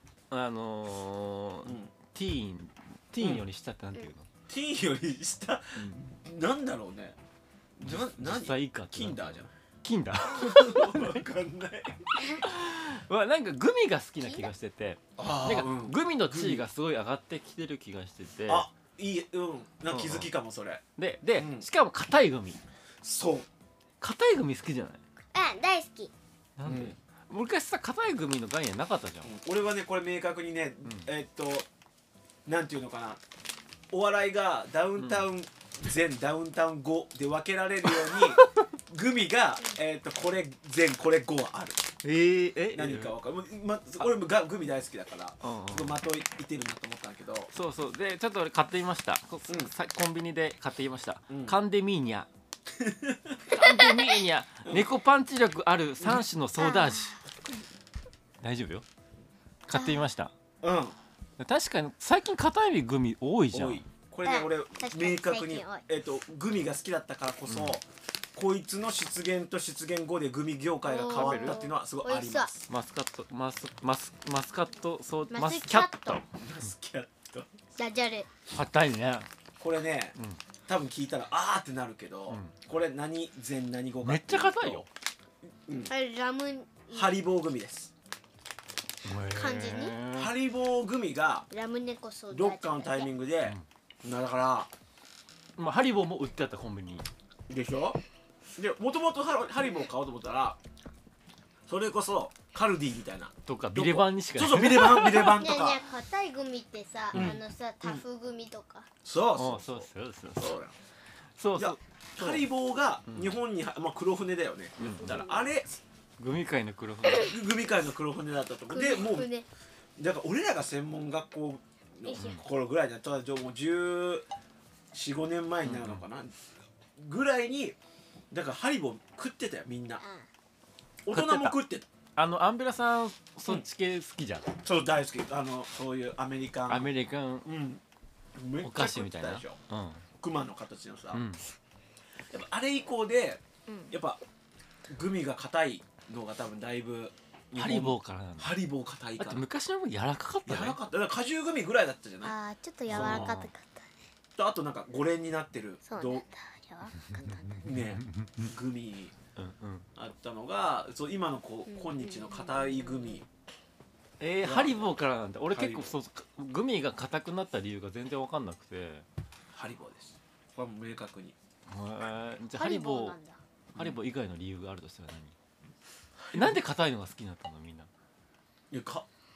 あのーうんティーンティーンより下ってなんていうの、ティーンより下なんだろうねな実際何以下ってキなんンてダいうのーじゃん金 だわかんないはなんかグミが好きな気がしててあなんあ、かうん、グミの地位がすごい上がってきてる気がしててあいいうんなんか気づきかもそれでで、うんしかも硬いグミそう硬いグミ好きじゃないうん大好きなんで、昔さ硬いグミの概念なかったじゃん、うん俺はねこれ明確にね、んえーっとなんていうのかなお笑いがダウンタウン全、ダウンタウン後で分けられるように グミが、えー、とこれ全これ5はあるえー、え何か分かる、もうま、俺もがグミ大好きだからうんうんちょっと的いてるなと思ったんだけどそうそうでちょっと俺買ってみましたこ,さ、うんコンビニで買ってきました、うんカンデミーニャカンデミーニャ猫パンチ力ある3種のソーダ味大丈夫よ買ってみましたうん確かに最近片指グミ多いじゃ多んいこれねうん俺確かに明確に最近多い、えっとグミが好きだったからこそ、こいつの出現と出現後でグミ業界が変わったっていうのはすごいありますマスカットマスマスマスカットソーママススキキャャッットト好きやったダジャレ硬いねこれね、ん多分聞いたらあーってなるけど、うんこれ何全何語かめっちゃ硬いよあれラムにハリボーグミです、感じにハリボーグミがラムネこそどっかのタイミングで、なだからまあ、ハリボーも売ってあったコンビニにでしょでもともとハロハリボー買おうと思ったらそれこそカルディみたいなとかビレバンにしかそうないそうビレバンビレバンねとえねかえ硬いグミってさ、んあのさタフグミとか、そうそそううそそううそうそうそうだよそいやうそうハリボーが日本には、まあ、黒船だよね、だからあれグミ界の黒船グミ界の黒船だったと思うグでミもうねだから俺らが専門学校の頃ぐらいになったらじゃあもう1415年前になるのかな、ぐらいにだからハリボー食ってたよみんな大人も食ってたあのアンベラさんそっち系好きじゃん、そう大好きあのそういうアメリカンアメリカンうんめっおちゃ菓子食っみてたいなたでしょ熊の形のさ、うん、うん、やっぱあれ以降で、うんやっぱグミが硬いのが多分だいぶハリボーーからなんだハリボー硬いだかってら昔のも柔らかかった柔ねらかっただから果汁グミぐらいだったじゃうん、ないああちょっと柔らかかったとあとなんか五連になってるそうどなんうだ柔らかかっねグミうんうん、あったのがそう今のこううん今日の硬いグミえー、ハリボーからなんだ俺結構ハリそうグミが硬くなった理由が全然わかんなくて、へハリボーですこれはもう明確にーじたゃあハリボーハなリんだボー以外の理由があるとしたら何なんで硬いのが好きになったのみんないやか